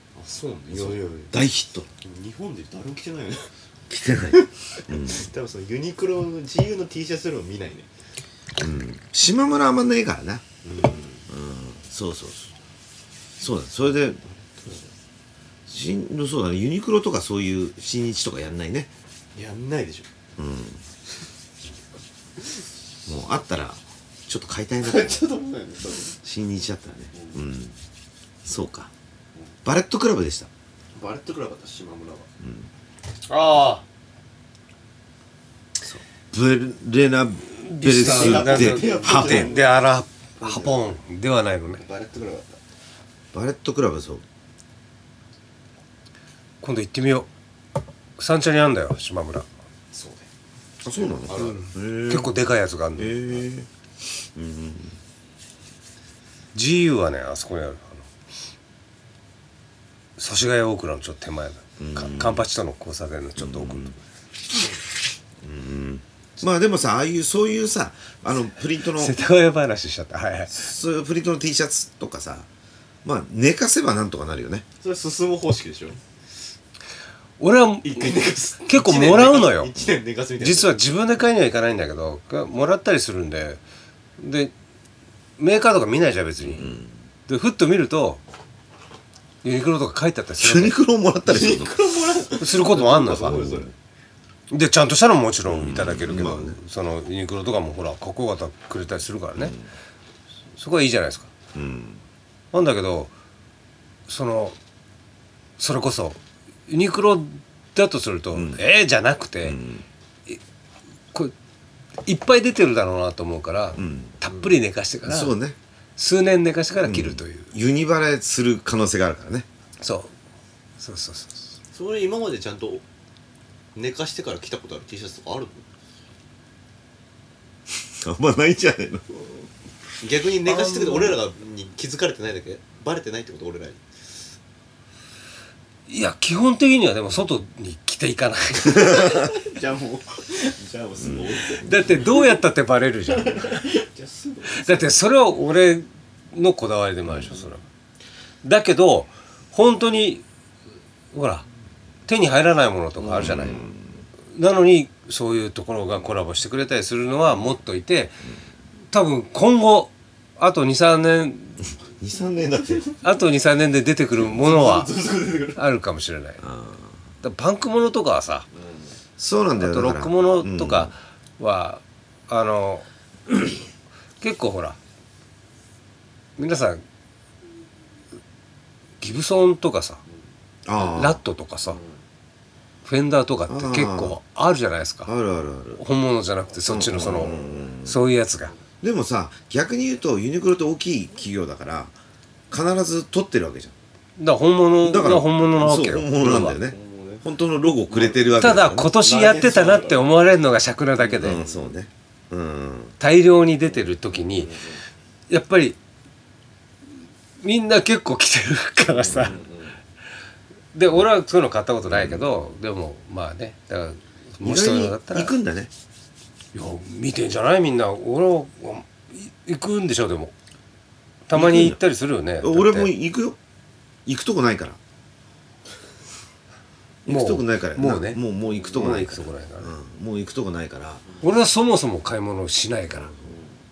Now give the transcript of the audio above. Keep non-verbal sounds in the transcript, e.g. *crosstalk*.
あそうなんだいやいやいや大ヒット日本で誰も着てないよね着てない、うん、多分そのユニクロの GU の T シャツよりも見ないね島村あんまねえからなうん、そうそうそうそうだそれで新そうだねユニクロとかそういう新日とかやんないねやんないでしょもうあったらちょっと買いたいな *laughs* ちょっと思ったよね多分新日だったらねうんそうかバレットクラブでしたバレットクラブだった島村はああブレナベレスでハペンであらハポンではないのねバレットクラブだったバレットクラブそう今度行ってみよう三茶にあんだよ島村そうねあそうなのあるある結結構でかいやつがあるのへえ GU はねあそこにあるあの祖師ヶ谷大倉のちょっと手前だかカンパチとの交差点のちょっと奥のまあでもさああいうそういうさあのプリントの世田谷話しちゃったはいはいそういうプリントの T シャツとかさまあ寝かせばなんとかなるよねそれ進む方式でしょ俺は一回寝かす結構もらうのよ一年寝かすみたいな実はは自分で買いにはいかないんだけどがもらったりするんででメーカーとか見ないじゃん別に、でふっと見るとユニクロとか書いてあったりすユニるクロもらったりするのすることもあんのよさそれそれでちゃんとしたのももちろんいただけるけど、うんまあねそのユニクロとかもほらかっこよかったくれたりするからね、そこはいいじゃないですかうんなんだけどそのそれこそユニクロだとすると、えー、じゃなくて、えこれいっぱい出てるだろうなと思うから、んたっぷり寝かしてから、そうね数年寝かしてから切るという、ユニバレする可能性があるからねそうそうそうそうそそれ今までちゃんと寝かしてから着たことある T シャツとかあるのあんまないんじゃないの逆に寝かしてくれて俺らがに気づかれてないだけバレてないってこと俺らにういや基本的にはでも外に着ていかないじゃあもう *laughs* じゃあもうすぐ終わってだってどうやったってバレるじゃんだじゃあすぐってそれは俺のこだわりでもあるでしょそれはだけど本当にほら手に入らないものとかあるじゃない、なのにそういうところがコラボしてくれたりするのはもっといて多分今後あと23年23年だってあと23年で出てくるものはあるかもしれないだからパンクものとかはさ *laughs* そうなんだあよとだロッからクものとかは、あの *coughs* 結構ほら皆さんギブソンとかさあラッあトとかさフェンダーとかって結構あるじゃないですかあるあるある本物じゃなくてそっちのそうのんうんうんそういうやつがでもさ逆に言うとユニクロって大きい企業だから必ず取ってるわけじゃだから本ん物だからが本物なわそけよう本物なんだよね本当のロゴくれてるわけたからだね今年やってたなって思われるのが尺なだけでうんそうねうん大量に出てる時にやっぱりみんな結構着てるからさで俺はそういうの買ったことないけどでもまあねだからも意しそ外ういうにのだったら行いくんだねや見てんじゃないみんな俺はい行くんでしょでもたまに行ったりするよね俺だっもて行くよ行くとこないから行もうくとこないからもうねもうもう行くとこないからもう行くとこないからうんもう行くとこないから俺はそもそも買い物をしないから